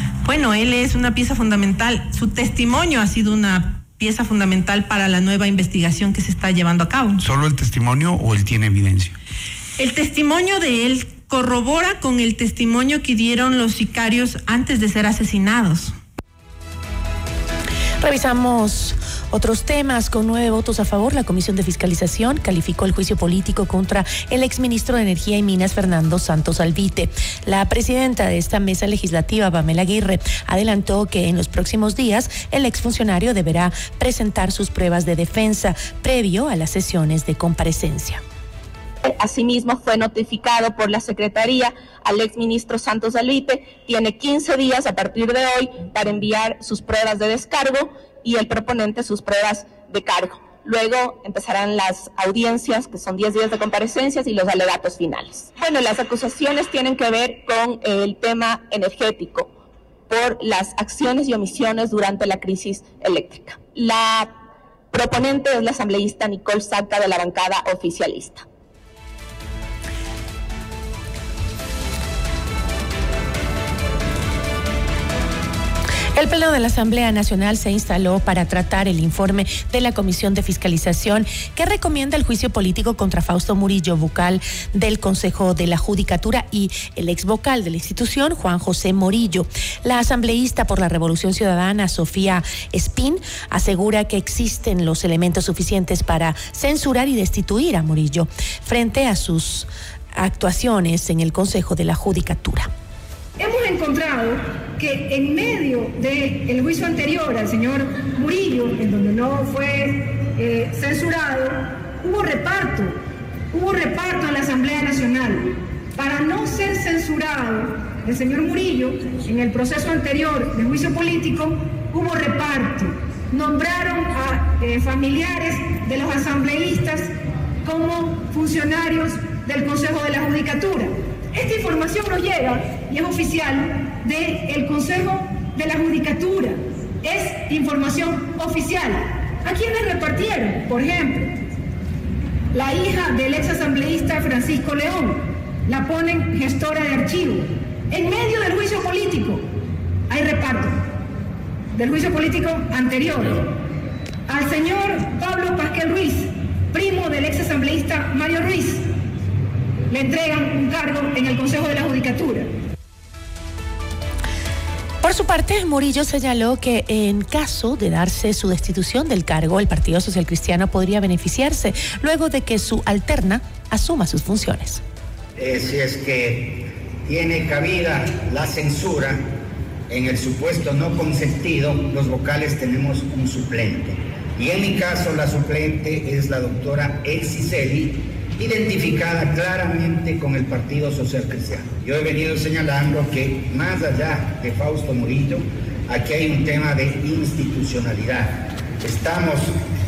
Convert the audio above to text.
Bueno, él es una pieza fundamental. Su testimonio ha sido una pieza fundamental para la nueva investigación que se está llevando a cabo. ¿Solo el testimonio o él tiene evidencia? El testimonio de él corrobora con el testimonio que dieron los sicarios antes de ser asesinados. Revisamos otros temas. Con nueve votos a favor, la Comisión de Fiscalización calificó el juicio político contra el exministro de Energía y Minas, Fernando Santos Alvite. La presidenta de esta mesa legislativa, Pamela Aguirre, adelantó que en los próximos días el exfuncionario deberá presentar sus pruebas de defensa previo a las sesiones de comparecencia. Asimismo, fue notificado por la Secretaría al exministro Santos Alvite. Tiene 15 días a partir de hoy para enviar sus pruebas de descargo y el proponente sus pruebas de cargo. Luego empezarán las audiencias, que son 10 días de comparecencias, y los alegatos finales. Bueno, las acusaciones tienen que ver con el tema energético por las acciones y omisiones durante la crisis eléctrica. La proponente es la asambleísta Nicole Saca de la bancada oficialista. El Pleno de la Asamblea Nacional se instaló para tratar el informe de la Comisión de Fiscalización que recomienda el juicio político contra Fausto Murillo, vocal del Consejo de la Judicatura y el ex vocal de la institución, Juan José Morillo. La asambleísta por la Revolución Ciudadana, Sofía Espín, asegura que existen los elementos suficientes para censurar y destituir a Murillo frente a sus actuaciones en el Consejo de la Judicatura. Hemos encontrado que en medio del juicio anterior al señor Murillo, en donde no fue eh, censurado, hubo reparto, hubo reparto en la Asamblea Nacional. Para no ser censurado el señor Murillo, en el proceso anterior de juicio político, hubo reparto. Nombraron a eh, familiares de los asambleístas como funcionarios del Consejo de la Judicatura. Esta información nos llega y es oficial del Consejo de la Judicatura. Es información oficial. ¿A quiénes repartieron? Por ejemplo, la hija del ex asambleísta Francisco León. La ponen gestora de archivo. En medio del juicio político hay reparto. Del juicio político anterior. Al señor Pablo Pasquel Ruiz, primo del ex asambleísta Mario Ruiz, le entregan un cargo en el Consejo de la Judicatura. Por su parte, Murillo señaló que en caso de darse su destitución del cargo, el Partido Social Cristiano podría beneficiarse luego de que su alterna asuma sus funciones. Eh, si es que tiene cabida la censura, en el supuesto no consentido, los vocales tenemos un suplente. Y en mi caso, la suplente es la doctora Elsie Celi, identificada claramente con el Partido Social Cristiano. Yo he venido señalando que más allá de Fausto Murillo, aquí hay un tema de institucionalidad. Estamos